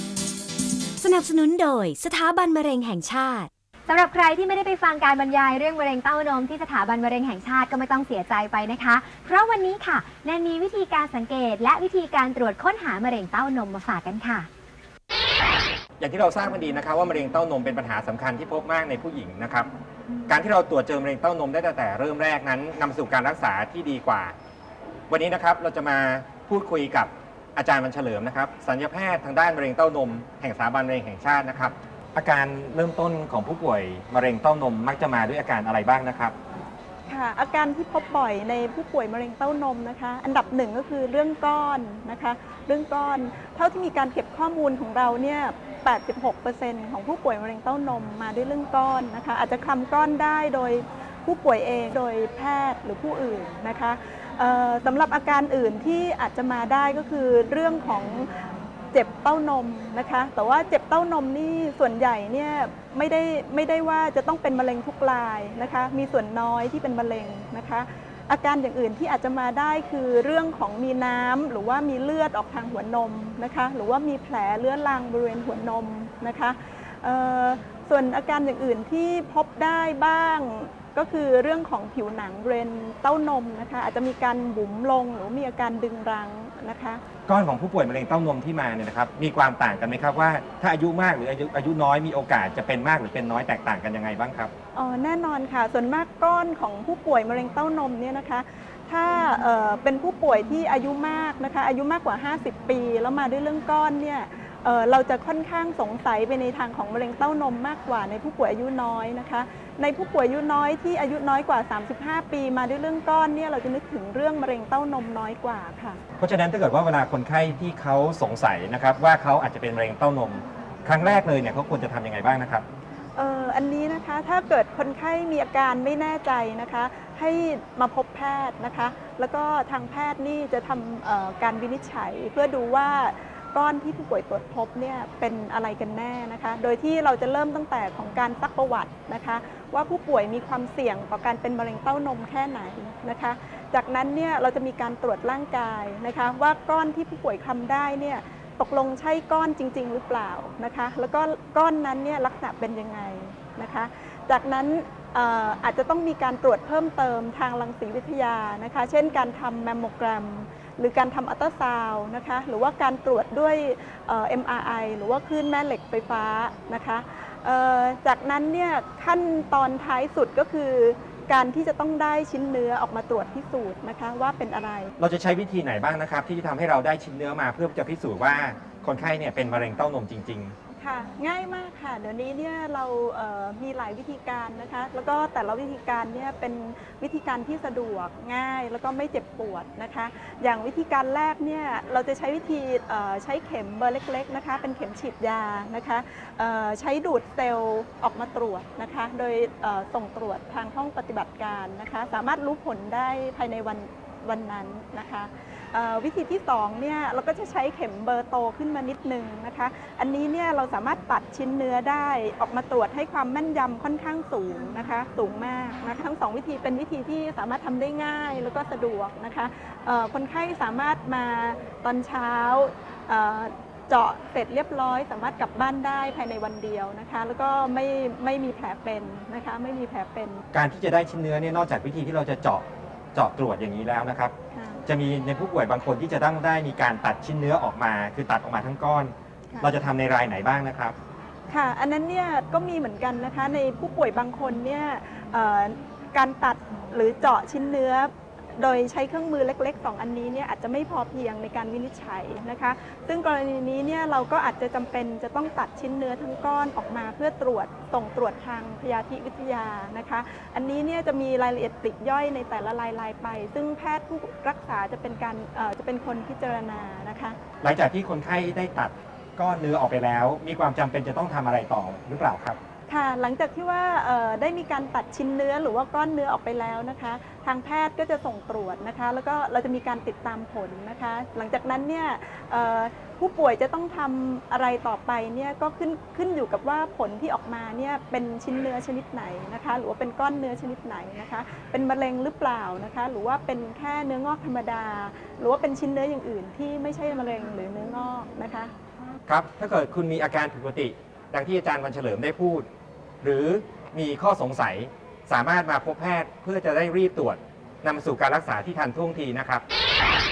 สนับสนุนโดยสถาบันมะเร็งแห่งชาติ สำหรับใครที่ไม่ได้ไปฟังการบรรยายเรื่องมะเร็งเต้านมที่สถาบันมะเร็งแห่งชาติก็ไม่ต้องเสียใจไปนะคะ เพราะวันนี้ค่ะแนนมีวิธีการสังเกต และวิธีการตรวจค้นหามะเร็งเต้านมมาฝากกันค่ะ อย่างที่เราทราบกันดีนะครับว่ามะเร็งเต้านมเป็นปัญหาสำคัญที่พบมากในผู้หญิงนะครับ การที่เราตรวจเจอมะเร็งเต้านมได้ตั้งแต่เริ่มแรกนั้นนำสู่การรักษาที่ดีกว่า วันนี้นะครับเราจะมาพูดคุยกับ อาจารย์มันเฉลิมนะครับสัญญาแพทย์ทางด้านมะเร็งเต้านม แห่งสถาบันมะเร็งแห่งชาตินะครับ อาการเริ่มต้นของผู้ป่วยมะเร็งเต้านมมักจะมาด้วยอาการอะไรบ้างนะครับ ค่ะอาการที่พบบ่อยในผู้ป่วยมะเร็งเต้านมนะคะ อันดับหนึ่งก็คือเรื่องก้อนนะคะ เรื่องก้อน เท่าที่มีการเก็บข้อมูลของเราเนี่ย 86%ของผู้ป่วยมะเร็งเต้านมมาด้วยเรื่องก้อนนะคะ อาจจะคลำก้อนได้โดยผู้ป่วยเองโดยแพทย์หรือผู้อื่นนะคะ สำหรับอาการอื่นที่อาจจะมาได้ก็คือเรื่องของเจ็บเต้านมนะคะ แต่ว่าเจ็บเต้านมนี่ส่วนใหญ่เนี่ยไม่ได้ไม่ได้ว่าจะต้องเป็นมะเร็งทุกรายนะคะ มีส่วนน้อยที่เป็นมะเร็งนะคะ อาการอย่างอื่นที่อาจจะมาได้คือเรื่องของมีน้ำหรือว่ามีเลือดออกทางหัวนมนะคะ หรือว่ามีแผลเลื้อรังบริเวณหัวนมนะคะส่วนอาการอย่างอื่นที่พบได้บ้าง ก็คือเรื่องของผิวหนังบริเวณเต้านมนะคะอาจจะมีการบุ๋มลงหรือมีอาการดึงรั้งนะคะก้อนของผู้ป่วยมะเร็งเต้านมที่มาเนี่ยนะครับมีความต่างกันไหมครับว่าถ้าอายุมากหรืออายุอายุน้อยมีโอกาสจะเป็นมากหรือเป็นน้อยแตกต่างกันยังไงบ้างครับอ๋อแน่นอนค่ะ ส่วนมากก้อนของผู้ป่วยมะเร็งเต้านมเนี่ยนะคะ ถ้าเอ่อเป็นผู้ป่วยที่อายุมากนะคะอายุมากกว่า 50 ปี แล้วมาด้วยเรื่องก้อนเนี่ยเอ่อเราจะค่อนข้างสงสัยไปในทางของมะเร็งเต้านมมากกว่าในผู้ป่วยอายุน้อยนะคะ ในผู้ป่วยอายุน้อยที่อายุน้อยกว่า 35 ปีมาด้วยเรื่องก้อนเนี่ยเราจะนึกถึงเรื่องมะเร็งเต้านมน้อยกว่าค่ะ เพราะฉะนั้นถ้าเกิดว่าเวลาคนไข้ที่เขาสงสัยนะครับว่าเขาอาจจะเป็นมะเร็งเต้านม ครั้งแรกเลยเนี่ยเขาควรจะทำยังไงบ้างนะครับ เอ่ออันนี้นะคะถ้าเกิดคนไข้มีอาการไม่แน่ใจนะคะ ให้มาพบแพทย์นะคะ แล้วก็ทางแพทย์นี่จะทำเอ่อการวินิจฉัยเพื่อดูว่า ก้อนที่ผู้ป่วยตรวจพบเนี่ยเป็นอะไรกันแน่นะคะ โดยที่เราจะเริ่มตั้งแต่ของการซักประวัตินะคะ ว่าผู้ป่วยมีความเสี่ยงต่อการเป็นมะเร็งเต้านมแค่ไหนนะคะ จากนั้นเนี่ยเราจะมีการตรวจร่างกายนะคะ ว่าก้อนที่ผู้ป่วยคลำได้เนี่ยตกลงใช่ก้อนจริง ๆ หรือเปล่านะคะ แล้วก็ก้อนนั้นเนี่ยลักษณะเป็นยังไงนะคะ จากนั้นอาจจะต้องมีการตรวจเพิ่มเติมทางรังสีวิทยานะคะ เช่นการทำแมมโมแกรม หรือการทำอัลตราซาวน์นะคะหรือว่าการตรวจด้วยเอ่อ MRI หรือว่าคลื่นแม่เหล็กไฟฟ้านะคะจากนั้นเนี่ยขั้นตอนท้ายสุดก็คือการที่จะต้องได้ชิ้นเนื้อออกมาตรวจพิสูจน์นะคะว่าเป็นอะไร เราจะใช้วิธีไหนบ้างนะครับ ที่จะทำให้เราได้ชิ้นเนื้อมาเพื่อจะพิสูจน์ว่าคนไข้เนี่ยเป็นมะเร็งเต้านมจริง ค่ะง่ายมากค่ะ เดี๋ยวนี้เนี่ยเราเอ่อมีหลายวิธีการนะคะ แล้วก็แต่ละวิธีการเนี่ยเป็นวิธีการที่สะดวกง่ายแล้วก็ไม่เจ็บปวดนะคะ อย่างวิธีการแรกเนี่ยเราจะใช้วิธีเอ่อใช้เข็มเบอร์เล็กๆนะคะ เป็นเข็มฉีดยานะคะเอ่อใช้ดูดเซลล์ออกมาตรวจนะคะ โดยเอ่อส่งตรวจทางห้องปฏิบัติการนะคะ สามารถรู้ผลได้ภายในวัน วันนั้นนะคะวิธีที่2เนี่ยเราก็จะใช้เข็มเบอร์โตขึ้นมานิดนึงนะคะ อันนี้เนี่ยเราสามารถตัดชิ้นเนื้อได้ออกมาตรวจให้ความแม่นยำค่อนข้างสูงนะคะ สูงมากนะคะทั้งสองวิธีเป็นวิธีที่สามารถทำได้ง่ายแล้วก็สะดวกนะคะคนไข้สามารถมาตอนเช้าเจาะเสร็จเรียบร้อย สามารถกลับบ้านได้ภายในวันเดียวนะคะ แล้วก็ไม่ไม่มีแผลเป็นนะคะ ไม่มีแผลเป็น การที่จะได้ชิ้นเนื้อเนี่ยนอกจากวิธีที่เราจะเจาะ เจาะตรวจอย่างนี้แล้วนะครับ ค่ะจะมีในผู้ป่วยบางคนที่จะต้องได้มีการตัดชิ้นเนื้อออกมา คือตัดออกมาทั้งก้อน ค่ะ เราจะทำในรายไหนบ้างนะครับ ค่ะ อันนั้นเนี่ยก็มีเหมือนกันนะคะในผู้ป่วยบางคนเนี่ยเอ่อการตัดหรือเจาะชิ้นเนื้อ โดยใช้เครื่องมือเล็ก ๆ 2 อันนี้เนี่ยอาจจะไม่พอเพียงในการวินิจฉัยนะคะ ซึ่งกรณีนี้เนี่ยเราก็อาจจะจำเป็นจะต้องตัดชิ้นเนื้อทั้งก้อนออกมาเพื่อตรวจส่งตรวจทางพยาธิวิทยานะคะ อันนี้เนี่ยจะมีรายละเอียดปลีกย่อยในแต่ละรายลายๆไป ซึ่งแพทย์ผู้รักษาจะเป็นการจะเป็นคนพิจารณานะคะ หลังจากที่คนไข้ได้ตัดก้อนเนื้อออกไปแล้ว มีความจำเป็นจะต้องทำอะไรต่อหรือเปล่าครับ ค่ะหลังจากที่ว่าได้มีการตัดชิ้นเนื้อหรือว่าก้อนเนื้อออกไปแล้วนะคะ ทางแพทย์ก็จะส่งตรวจนะคะ แล้วก็เราจะมีการติดตามผลนะคะ หลังจากนั้นเนี่ยผู้ป่วยจะต้องทำอะไรต่อไปเนี่ยก็ขึ้นขึ้นอยู่กับว่าผลที่ออกมาเนี่ยเป็นชิ้นเนื้อชนิดไหนนะคะ หรือว่าเป็นก้อนเนื้อชนิดไหนนะคะ เป็นมะเร็งหรือเปล่านะคะ หรือว่าเป็นแค่เนื้องอกธรรมดา หรือว่าเป็นชิ้นเนื้ออย่างอื่น ที่ไม่ใช่มะเร็งหรือเนื้องอกนะคะ ครับถ้าเกิดคุณมีอาการผิดปกติ ดังที่อาจารย์วันเฉลิมได้พูด หรือมีข้อสงสัยสามารถมาพบแพทย์เพื่อจะได้รีบตรวจนำสู่การรักษาที่ทันท่วงทีนะครับ